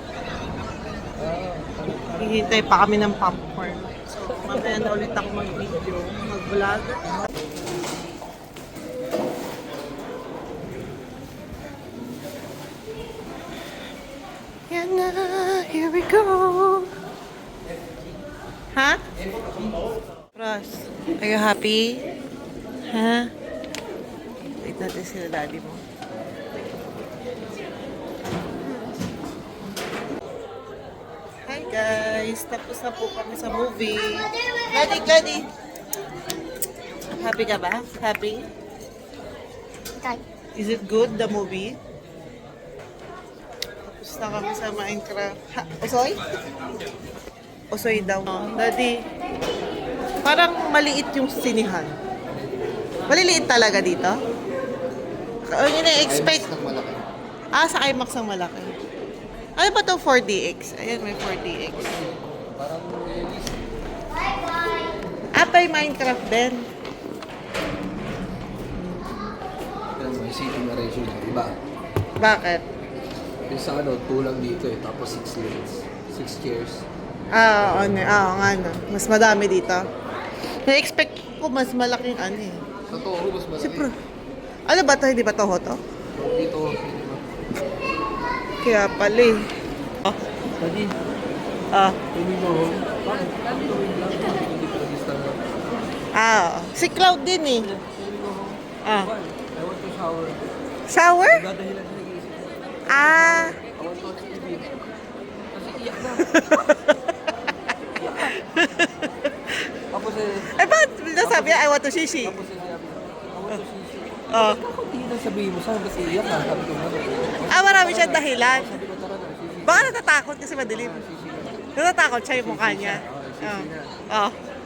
Hihintay pa kami ng popcorn. So mamaya na ulit ako mag-video, mag-vlog. Yan na, here we go. Ha? Ross, are you happy? Ha? Wait natin sila daddy mo. Hi guys! Tapos na po kami sa movie. Gladdy, Gladdy! Happy ka ba? Happy? Tay. Is it good, the movie? Tapos na kami sa Minecraft. Ha, Osoy? Osoy daw. Daddy, parang maliit yung sinihan. Maliliit talaga dito? Ang ina-expect. Ah, sa IMAX ang malaki. Ano ba to 4DX? Ayan, may 4DX. Parang. Ah, may Minecraft din. May seating arrangement. Iba. Bakit? Yung sa ano, tulang dito eh. Tapos six lanes. Six chairs. Ah, oo, ano, ah, nga, no. Mas madami dito. Na-expect ko mas malaking ano eh. Sa Toro, mas malaki. Siyempre. Ano ba to? Hindi ba to hoto? Dito. Kaya pala eh. Ah, Pwede. ah, Pwede mo. Bakit? Hindi pa nag na. ah. oo. Si Cloud din eh. Ah. I want to shower. Shower? Dadahilan siya nag-iisip. Ah. I want to watch TV. Kasi iyak na. Tapos eh, Eh, bakit nasabi niya, I want to shishi? tapos eh, sinabi niya, I want to see you. Oh. Hindi na sabihin mo saan kasi iyak na. Sabi ko, ano? Ah, marami siyang dahilan. Na, sisi. Baka natatakot kasi madilim. Sisi na. Natatakot siya yung mukha niya. Oh. Oh.